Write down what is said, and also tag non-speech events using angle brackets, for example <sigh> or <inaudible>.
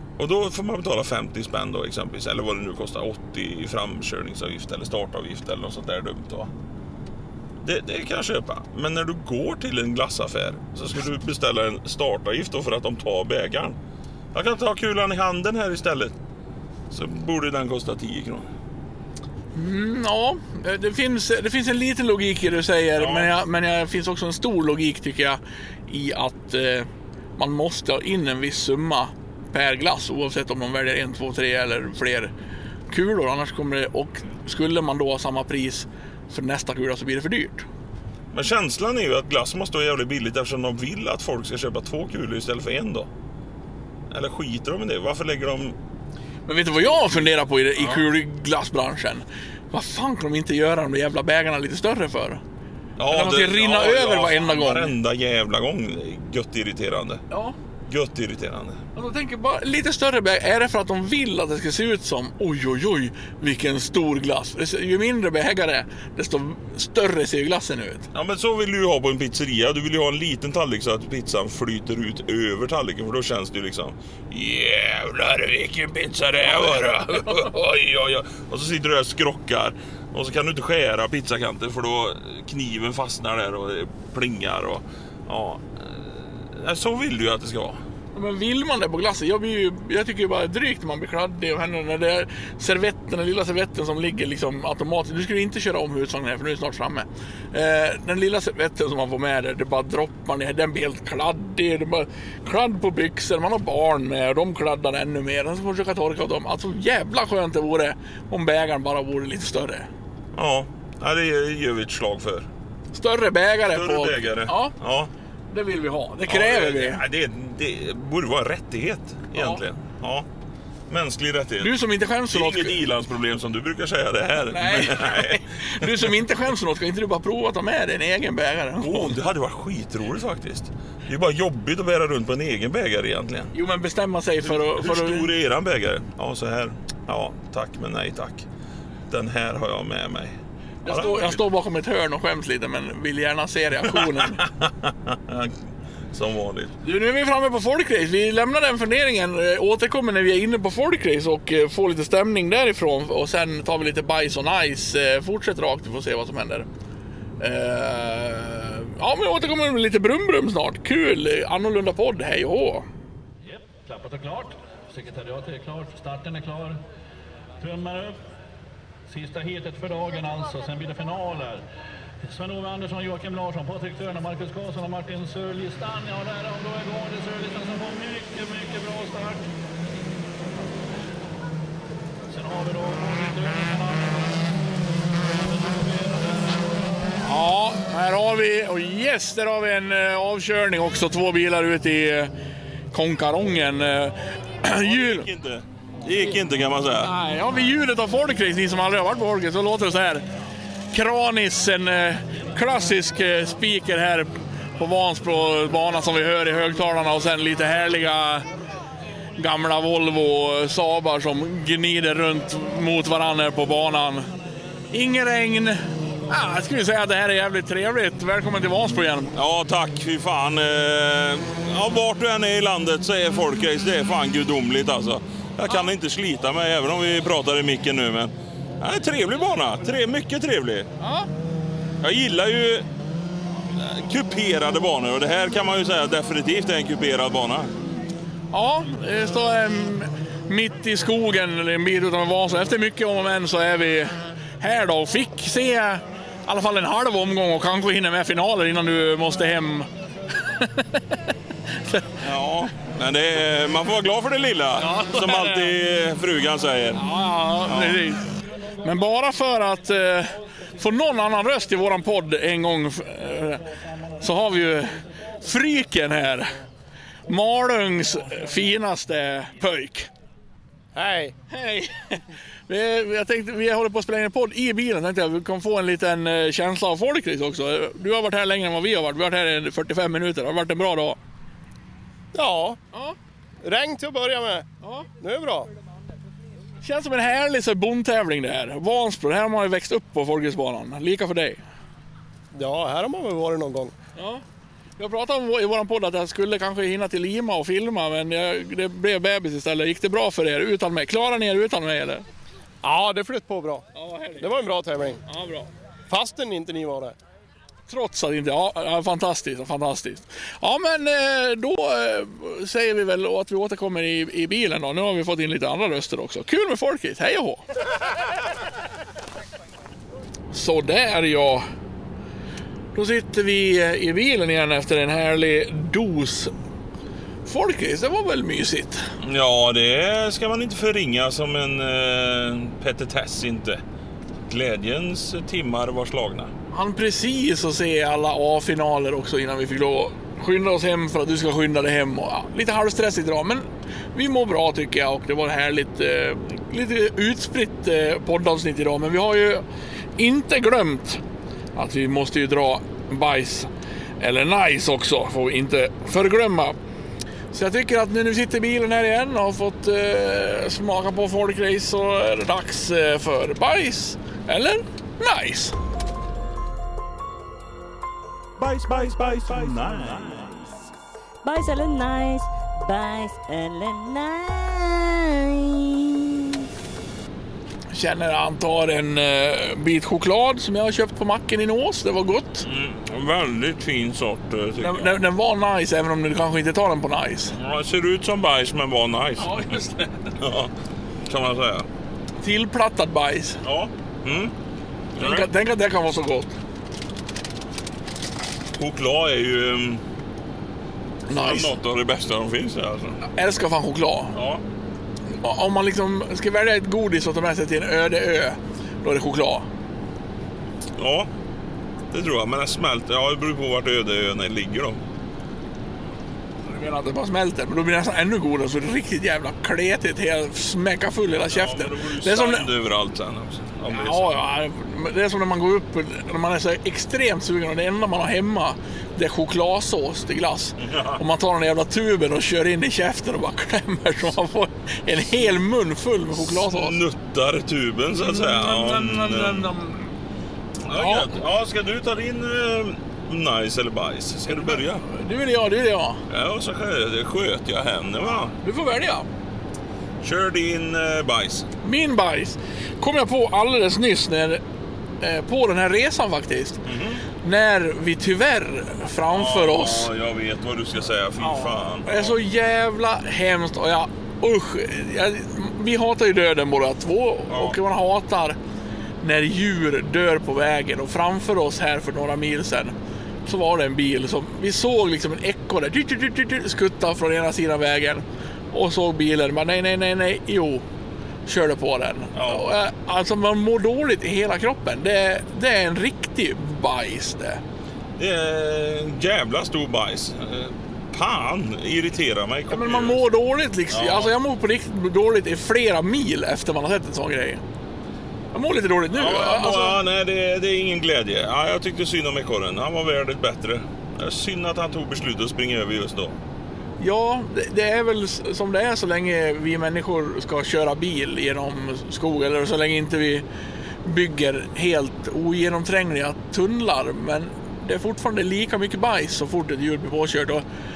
Och då får man betala 50 spänn då exempelvis. Eller vad det nu kostar. 80 i framkörningsavgift eller startavgift eller något sånt där dumt va. Det, det kan jag köpa. Men när du går till en glassaffär så ska du beställa en startavgift då för att de tar bägaren. Jag kan ta kulan i handen här istället. Så borde den kosta 10 kronor. Mm, ja, det- det finns, det finns en liten logik i det du säger, Ja. men, jag, men det finns också en stor logik tycker jag i att eh, man måste ha in en viss summa per glass oavsett om de väljer en, två, tre eller fler kulor. Annars kommer det, och skulle man då ha samma pris för nästa kula så blir det för dyrt. Men känslan är ju att glass måste vara jävligt billigt eftersom de vill att folk ska köpa två kulor istället för en då. Eller skiter de i det? Varför lägger de... Men vet du vad jag funderar på i, i kulglassbranschen? Vad fan kan de inte göra de där jävla bägarna lite större för? Ja, de ska rinna över varenda gång. Varenda jävla gång. Det Gött irriterande. Ja, Gött irriterande. Och då tänker jag bara, lite större bägare, är det för att de vill att det ska se ut som oj oj oj vilken stor glass? Ju mindre bägare desto större ser ju glassen ut. Ja men så vill du ju ha på en pizzeria. Du vill ju ha en liten tallrik så att pizzan flyter ut över tallriken. För då känns det ju liksom Jävlar vilken pizza det här var <laughs> oj, oj, oj. Och så sitter du där och skrockar. Och så kan du inte skära pizzakanten för då kniven fastnar där och det plingar och ja. Så vill du ju att det ska vara. Men vill man det på glassen? Jag, ju, jag tycker ju bara drygt när man blir kladdig och händerna när det är servetten, den lilla servetten som ligger liksom automatiskt. Du skulle inte köra om husvagnen här för nu är snart framme. Eh, den lilla servetten som man får med där, det bara droppar ner. Den blir helt kladdig. Det bara kladd på byxor, man har barn med och de kladdar ännu mer. Sen ska försöka torka av dem. Alltså jävla skönt det vore om bägaren bara vore lite större. Ja, ja det gör vi ett slag för. Större bägare. Större på, bägare. Ja, ja. Det vill vi ha. Det kräver det, vi. ja, Det, det borde vara en rättighet egentligen. Ja. Mänsklig rättighet. Du som inte skäms det för är något. inget ilandsproblem som du brukar säga det här. Nej. <laughs> Nej. Du som inte skäms för något, ska inte du bara prova att ta med dig en egen bägare? Åh, det hade varit skitroligt faktiskt. Det är bara jobbigt att bära runt på en egen bägare egentligen. Jo men bestämma sig för att... Hur För stor att är eran bägare? Ja, så här. Ja, tack men nej tack. Den här har jag med mig. Jag, Ja, står, jag står bakom ett hörn och skäms lite men vill gärna se reaktionen. <laughs> Som vanligt. Du, nu är vi framme på folkrace. Vi lämnar den funderingen, eh, återkommer när vi är inne på folkrace och eh, får lite stämning därifrån. Och sen tar vi lite bajs och nice. Eh, Fortsätt rakt, vi får se vad som händer. Eh, ja, men återkommer med lite brum-brum snart. Kul! Annorlunda podd, hej och hå! Japp, klappat och klart. Sekretariatet är klart, starten är klar. Tummar upp. Sista heatet för dagen alltså, sen blir det finaler. Sven-Ove Andersson, Joakim Larsson, Patrik Törner, Marcus Karlsson och Martin Sörlistan. Ja, där är de då igång. Det är Sörlistan som får mycket, mycket bra start. Sen har vi då Ja, här har vi, och yes, där har vi en eh, avkörning också. Två bilar ute i eh, konkarongen. Eh, <clears throat> jul. Gick inte. Det gick inte kan man säga. Nej, ja, vid ljudet av folkrace, ni som aldrig har varit på folkrace, så låter det så här. Kranis, en eh, klassisk eh, speaker här på Vansbro bana som vi hör i högtalarna och sen lite härliga gamla Volvo eh, Saabar som gnider runt mot varandra på banan. Inget regn. Ja, jag skulle säga att det här är jävligt trevligt. Välkommen till Vansbro igen. Ja tack, fy fan. Eh, Ja, vart du än är i landet så är folkrace, det är fan gudomligt alltså. Jag kan inte slita mig även om vi pratar i micken nu men... Ja, trevlig bana, Tre, mycket trevlig. Ja. Jag gillar ju eh, kuperade banor och det här kan man ju säga definitivt är en kuperad bana. Ja, det står em, mitt i skogen, eller en bit utanför Vasa. Efter mycket om och men så är vi här då och fick se i alla fall en halv omgång och kanske hinner med finaler innan du måste hem. <laughs> Ja, men det är, man får vara glad för det lilla, Ja, som alltid frugan säger. Ja, ja. Men bara för att eh, få någon annan röst i våran podd en gång eh, så har vi ju Fryken här. Malungs finaste pöjk. Hej! Hej! <laughs> Vi, jag tänkte, vi håller på att spela in en podd i bilen. Tänkte jag vi kan få en liten eh, känsla av folkrace också. Du har varit här längre än vad vi har varit. Vi har varit här i 45 minuter. Det har varit en bra dag. Ja, Ja. regn till att börja med. Ja. Nu är det bra. Känns som en härlig så bondtävling det här. Vansbro, här har man ju växt upp på folkracebanan. Lika för dig. Ja, här har man väl varit någon gång. Ja. Jag pratade om i vår podd att jag skulle kanske hinna till Lima och filma, men jag, det blev bebis istället. Gick det bra för er utan mig? Klarar ni er utan mig eller? Ja, det flöt på bra. Ja, Det var en bra tävling. Ja, bra. Fastän inte ni var där. Trots att inte... Ja, fantastiskt, fantastiskt. Ja, men eh, då eh, säger vi väl att vi återkommer i, i bilen då. Nu har vi fått in lite andra röster också. Kul med folket, hej och hå! Så där ja. Då sitter vi eh, i bilen igen efter en härlig dos folkrace. Det var väl mysigt? Ja, det ska man inte förringa som en eh, petitess inte. Glädjens timmar var slagna. Han precis att se alla A-finaler också innan vi fick lov att skynda oss hem för att du ska skynda dig hem. Och, ja, lite halvstressigt idag, men vi mår bra tycker jag och det var ett härligt, eh, lite utspritt eh, poddavsnitt idag. Men vi har ju inte glömt att vi måste ju dra bajs eller nice också, får vi inte förglömma. Så jag tycker att nu när vi sitter i bilen här igen och har fått eh, smaka på folkrace så är det dags eh, för bajs eller nice. Bajs, bajs, bajs, nice. Bajs eller nice, bajs eller nice. Känner han tar en uh, bit choklad som jag har köpt på macken i Nås. Det var gott. Mm, väldigt fin sort eh, tycker Den, jag. den, den var nice även om du kanske inte tar den på nice. Ja, det ser ut som bajs men var nice. Ja, just det. <laughs> Ja, kan man säga. Tillplattad bajs. Ja. Mm. Tänk, att- tänk att det kan vara så gott. Choklad är ju um, Nice. något av det bästa som finns. där, Alltså. Älskar fan choklad. Ja. Om man liksom ska välja ett godis att ta med sig till en öde ö, då är det choklad. ja, det tror jag. Men den smälter. Ja, det beror på vart ödeön ligger då. Du menar att det bara smälter, men då blir det nästan ännu godare så det är riktigt jävla kletigt. Helt smäcka full hela käften. Ja, blir det är som sand överallt sen också. Det. Ja, ja, det är som när man går upp, när man är så extremt sugen och det enda man har hemma det är chokladsås till glass. Och man tar den jävla tuben och kör in i käften och bara klämmer så man får en hel mun full med chokladsås. Nuttar tuben så att säga. Ja, mm, ja, Ja. gött. ja, ska du ta din eh, nice eller bajs? Ska du börja? Du vill jag, du vill jag. Ja, så skö- sköt jag henne va. Du får välja. Kör din eh, bajs. Min bajs kom jag på alldeles nyss när, eh, på den här resan faktiskt. När vi tyvärr framför oss Ja, jag vet vad du ska säga. Fy fan. Det är så jävla hemskt och jag, usch, jag, vi hatar ju döden båda två Ja. och man hatar när djur dör på vägen och framför oss här för några mil sedan så var det en bil som, vi såg liksom en ekorre skutta från ena sidan vägen och såg bilen, men nej, nej, nej, nej, jo, körde på den. Ja. Eh, Alltså man mår dåligt i hela kroppen. Det, det är en riktig bajs det. Det är en jävla stor bajs. Eh, Pan irriterar mig. Ja, men man mår dåligt liksom. Ja. Alltså jag mår på riktigt dåligt i flera mil efter man har sett en sån grej. Jag mår lite dåligt nu. Ja, alltså, ja, nej, det, det är ingen glädje. Ja, jag tyckte synd om ekorren. Han var värd ett bättre. Synd att han tog beslutet att springa över just då. ja, det, är väl som det är så länge vi människor ska köra bil genom skog eller så länge inte vi bygger helt ogenomträngliga tunnlar. Men det är fortfarande lika mycket bajs så fort ett djur blir påkört. Och